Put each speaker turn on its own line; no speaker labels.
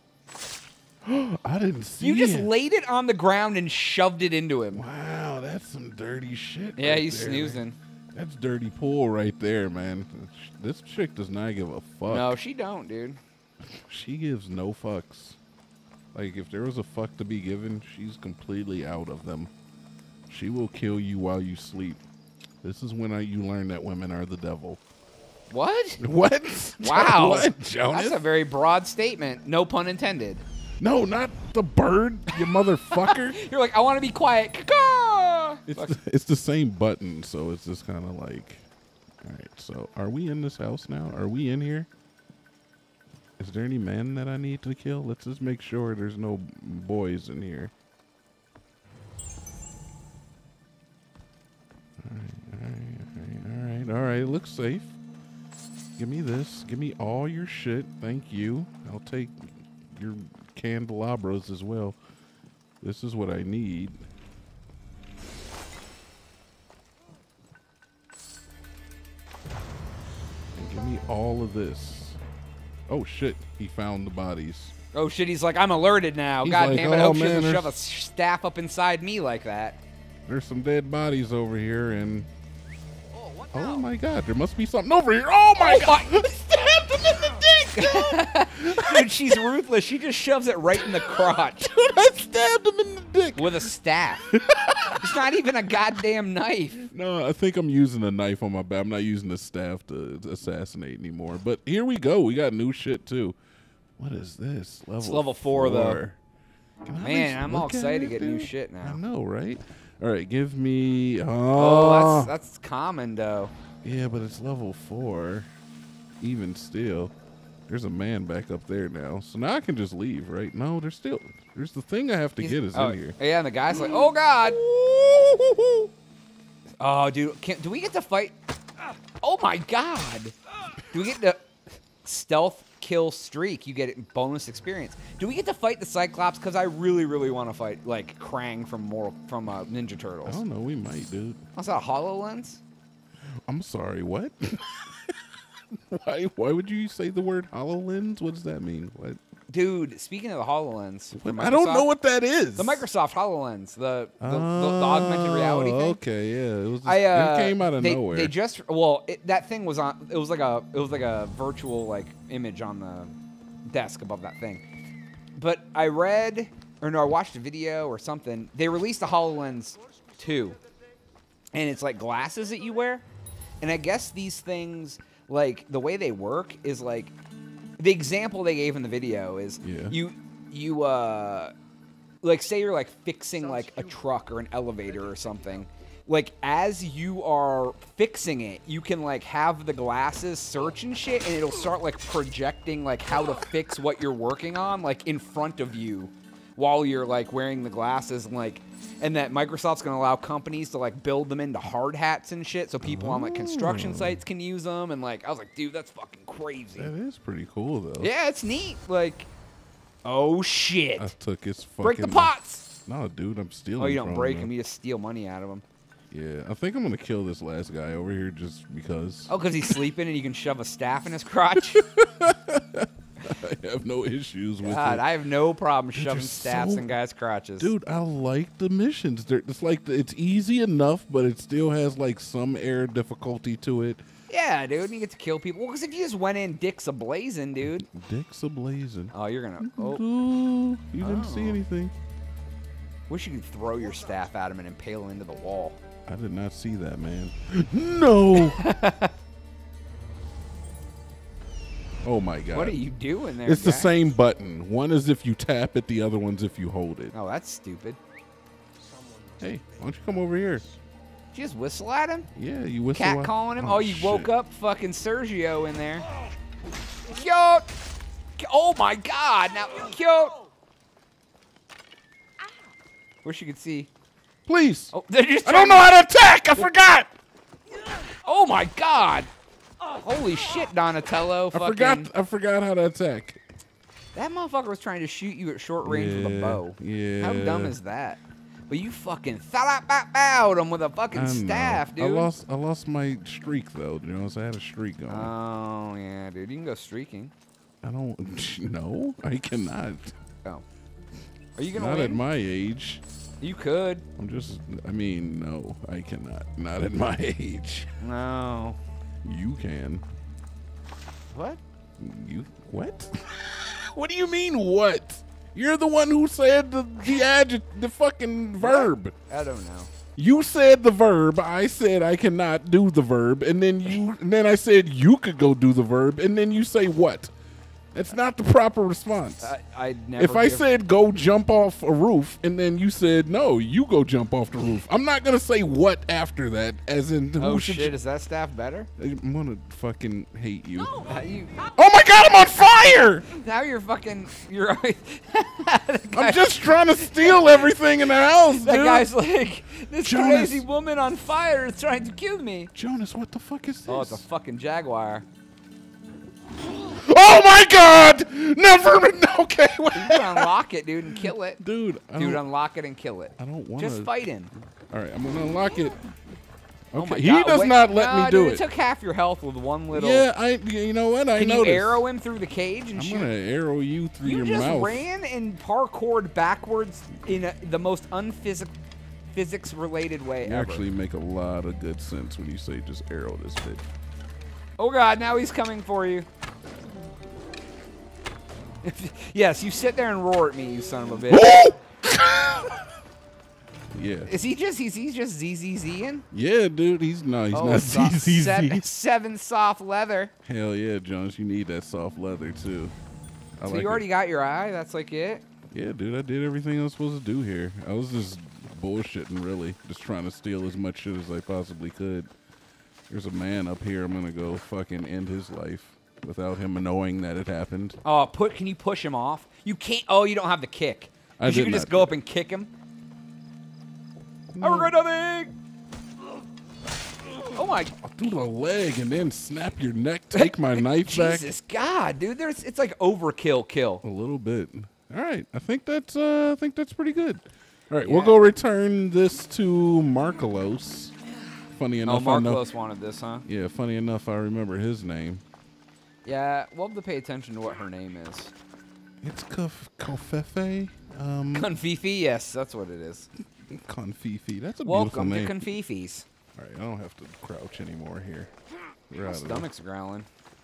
I didn't see
You just
it.
laid it on the ground and shoved it into him.
Wow, that's some dirty shit.
Yeah,
right
he's
there.
snoozing.
That's dirty pool right there, man. This chick does not give a fuck.
No, she don't, dude.
She gives no fucks. Like if there was a fuck to be given, she's completely out of them. She will kill you while you sleep. This is when I, you learn that women are the devil.
What?
What?
Wow.
what, Jonas?
That's a very broad statement. No pun intended.
no, not the bird, you motherfucker.
You're like, I want to be quiet.
It's the, it's the same button, so it's just kind of like. All right, so are we in this house now? Are we in here? Is there any men that I need to kill? Let's just make sure there's no boys in here. All right, all right, all right, all right. It looks safe. Give me this. Give me all your shit. Thank you. I'll take your candelabras as well. This is what I need. And give me all of this. Oh shit, he found the bodies.
Oh shit, he's like, I'm alerted now.
He's
God
like,
damn it, I
"Oh,
hope she
man,
doesn't shove a staff up inside me like that.
There's some dead bodies over here and Oh my god, there must be something over here. Oh my oh god! Stabbed him in the dick!
Dude, she's ruthless. She just shoves it right in the crotch
Dude, I stabbed him in the dick.
with a staff. it's not even a goddamn knife.
No, I think I'm using a knife on my back. I'm not using the staff to assassinate anymore. But here we go. We got new shit too. What is this? Level
level four, though.
four. Can
Man, I'm all excited to get new shit now.
I know, right? All right, give me. Oh,
Oh, that's ah. that's common though.
yeah, but it's level four. Even still, there's a man back up there now. So now I can just leave, right? No, there's still. There's the thing I have to get is
oh,
in here.
Yeah, and the guy's like, oh god. Oh, dude, can, do we get to fight? Oh my god. Do we get to stealth kill streak? You get bonus experience. Do we get to fight the Cyclops? Because I really, really want to fight like Krang from more from uh, Ninja
I
Turtles.
don't know. We might, dude.
What's that? Hololens?
I'm sorry. What? why? Why would you say the word Hololens? What does that mean? What?
Dude, speaking of the Hololens,
I don't know what that is.
the Microsoft Hololens, the the, the, the augmented reality
Oh,
thing.
Okay, yeah. It was. Just,
I uh,
it came out of
they,
nowhere.
They just well, it, that thing was on. It was like a it was like a virtual like image on the desk above that thing. But I read or no, I watched a video or something. They released the Hololens two, and it's like glasses that you wear. And I guess these things like the way they work is like the example they gave in the video is
Yeah.
you you uh like say you're like fixing like a truck or an elevator or something like as you are fixing it you can like have the glasses search and shit and it'll start like projecting like how to fix what you're working on like in front of you while you're like wearing the glasses and like and that Microsoft's going to allow companies to like build them into hard hats and shit so people on like construction sites can use them and like I was like dude that's fucking crazy.
that is pretty cool though.
Yeah, it's neat. Like, oh shit!
I took his fucking.
break the pots.
No, dude, I'm stealing.
Oh, you don't break
him.
them; you just steal money out of them.
Yeah, I think I'm gonna kill this last guy over here just because
Oh, because he's sleeping and you can shove a staff in his crotch.
I have no issues with it.
I have no problem shoving staffs
so-
in guys' crotches.
Dude, I like the missions. They're, it's like it's easy enough, but it still has like some air difficulty to it.
Yeah, dude. And you get to kill people. Well, because if you just went in dicks a blazing, dude.
Dicks a blazing.
Oh, you're gonna. Oh,
Ooh, you didn't see
Oh.
anything.
wish you could throw your staff at him and impale him into the wall.
I did not see that, man. no. oh my god.
What are you doing there?
It's the same button. One is if you tap it, the other one's if you hold it.
Oh, that's stupid.
Hey, why don't you come over here?
You just whistle at him?
Yeah, you whistle.
Cat calling him? Oh, oh, you woke up fucking Sergio in there. Cute! Oh my god! Now, cute! Wish you could see.
Please.
Oh, just
I don't know how to attack. I forgot.
Oh my god! Holy shit, Donatello!
I forgot. I forgot how to attack.
That motherfucker was trying to shoot you at short range with a bow.
yeah.
How dumb is that? But you fucking bowed him with a fucking
know.
staff, dude.
I lost. I lost my streak though, Jones. I had a streak going.
Oh yeah, dude. You can go streaking.
I don't. No, I cannot.
Oh. Are you gonna
Not at my age.
you could.
I'm just. I mean, no, I cannot. Not at my age.
No.
You can.
What?
You what? what do you mean what? You're the one who said the the the fucking verb.
I don't know.
You said the verb. I said I cannot do the verb, and then you, and then I said you could go do the verb, and then you say what? That's not the proper response.
I I never.
if I
give-
said go jump off a roof, and then you said no, you go jump off the roof. I'm not gonna say what after that, as in oh, who
Oh
should
shit! Is that staff better?
I'm gonna fucking hate you.
How you?
Oh my god, I'm on fire!
Now you're fucking. You're.
I'm just trying to steal everything in the house,
That
dude.
guy's like, this
Jonas.
crazy woman on fire is trying to kill me.
Jonas, what the fuck is this?
Oh, it's a fucking jaguar.
Oh my god! Never. Okay.
You can unlock it, dude, and kill it.
dude. I
Dude, unlock it and kill it.
I don't want to.
Just fight him.
All right, I'm gonna unlock it.
Oh
Okay,
my
he
God,
does
wait-
not let
Nah,
me do
dude,
it.
Took half your health with one little.
yeah, I. You know what? I
Can
noticed.
you arrow him through the cage and
I'm
shoot?
gonna arrow you through
you
your
just ran and parkoured backwards in a, the most unphysics physics related way
You
ever.
actually make a lot of good sense when you say just arrow this bitch.
Oh god, now he's coming for you. yes, you sit there and roar at me, you son of a bitch.
yeah.
Is he just he's he's just ZZZing?
Yeah, dude. He's no, he's
Oh,
not ZZZ.
seven, seven soft leather.
Hell yeah, Jones. You need that soft leather too. I
So
like
you already
it.
got your eye. That's like it.
Yeah, dude. I did everything I was supposed to do here. I was just bullshitting, really, just trying to steal as much shit as I possibly could. There's a man up here. I'm gonna go fucking end his life without him knowing that it happened.
Oh, put can you push him off? You can't. Oh, you don't have the kick.
I
you can just go up and kick him. I regret nothing. Oh my
Do the leg and then snap your neck. Take my knife back.
Jesus God, dude! There's it's like overkill kill.
A little bit. All right, I think that's uh, I think that's pretty good. All right, we'll go return this to Markelos. Funny
Oh,
enough.
Markos wanted this, huh?
Yeah, funny enough, I remember his name.
Yeah, we'll have to pay attention to what her name is.
It's Kof- Kofefe. Um,
Confifi, yes, that's what it is.
Confifi. That's a
Welcome to
beautiful name.
Confifis.
All right, I don't have to crouch anymore here. We're
My
of
stomach's growling.